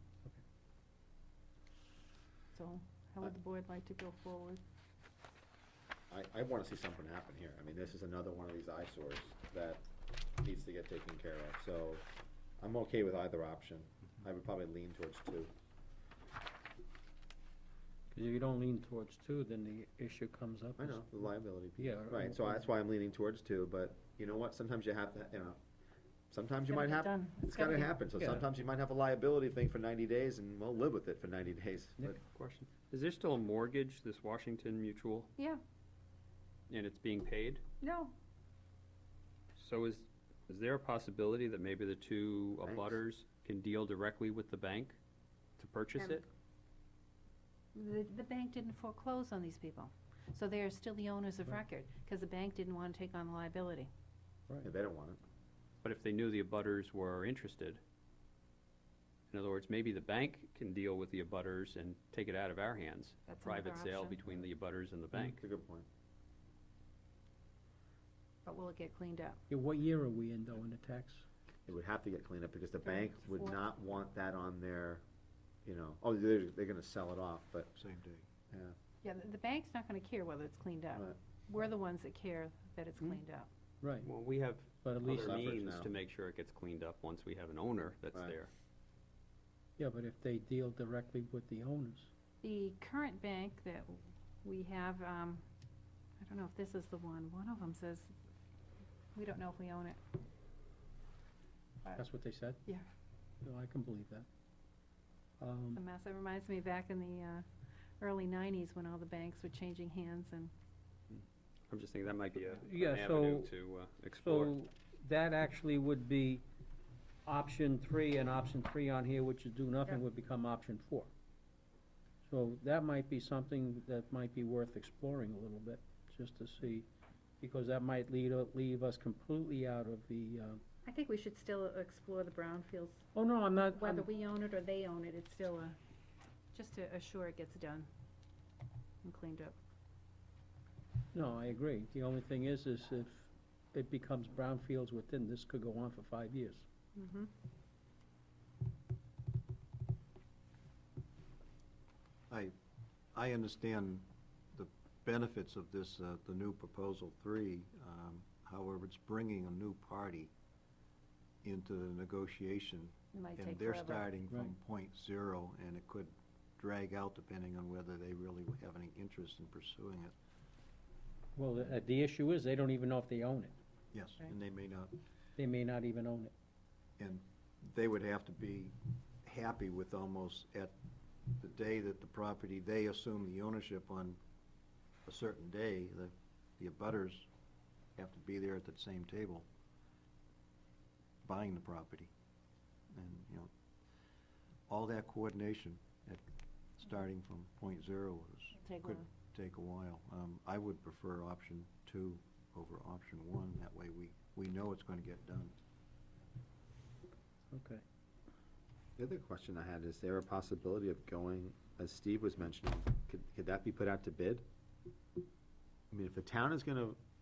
So how Uh, would the board like to go forward? I, I wanna see something happen here. I mean, this is another one of these eyesores that needs to get taken care of, so I'm okay with either option. Mm-hmm. I would probably lean towards two. Cause if you don't lean towards two, then the issue comes up. I as- know, the liability. piece. Yeah. Right, so that's why I'm leaning towards two, but you know what? Sometimes you have to, you know, sometimes you might have, it's gotta happen, so Yeah. sometimes you might have a liability thing for ninety days and we'll live with it for ninety days. Nick? But Question, is there still a mortgage, this Washington Mutual, Yeah, and it's being paid? no, So is, is there a possibility that maybe the two Banks. abutters can deal directly with the bank to purchase Um, it? the, the bank didn't foreclose on these people. So they are still the owners of Right. record, because the bank didn't want to take on the liability. yeah, they don't want it. But if they knew the abutters were interested, in other words, maybe the bank can deal with the abutters and take it out of our hands, a That's another private sale option. between the abutters and the Mm. bank. It's a good point. But will it get cleaned up? Yeah, what year are we in though in the tax? It would have to get cleaned up because the Mm, bank would four. not want that on their, you know, oh, they're, they're gonna sell it off, but, Same day. yeah. Yeah, the, the bank's not gonna care whether it's cleaned up. Right. We're the ones that care that it's Hmm? cleaned up. Right, Well, we have but at least, other Leverage means now. to make sure it gets cleaned up once we have an owner that's Right. there. yeah, but if they deal directly with the owners. The current bank that we have, um, I don't know if this is the one, one of them says, we don't know if we own it. But That's what they said? Yeah. No, I can believe that. Um, The mess, it reminds me back in the, uh, early nineties when all the banks were changing hands and, I'm just thinking that might be a, Yeah, an avenue so- to uh, explore. so that actually would be option three, and option three on here, which is do nothing, would become option four. So that might be something that might be worth exploring a little bit, just to see, because that might lead, leave us completely out of the, uh, I think we should still explore the brownfields, oh, no, I'm not, whether I'm- we own it or they own it, it's still a, Um, just to assure it gets done and cleaned up. no, I agree. The only thing is, is if it becomes brownfields within, this could go on for five years. Mm-hmm. I, I understand the benefits of this, uh, the new proposal three. um, However, it's bringing a new party into the negotiation. It might And take they're forever. starting from Right. point zero, and it could drag out depending on whether they really have any interest in pursuing it. Well, the, uh, the issue is, they don't even know if they own it. Yes, Right. and they may not. They may not even own it. And they would have to be happy with almost at the day that the property, they assume the ownership on a certain day, the, the abutters have to be there at that same table buying the property. And, you know, all that coordination at, starting from point zero is, Take could one. take a while. Um, I would prefer option two over option one. That way we, we know it's gonna get done. Okay. The other question I had, is there a possibility of going, as Steve was mentioning, could, could that be put out to bid? I mean, if the town is gonna,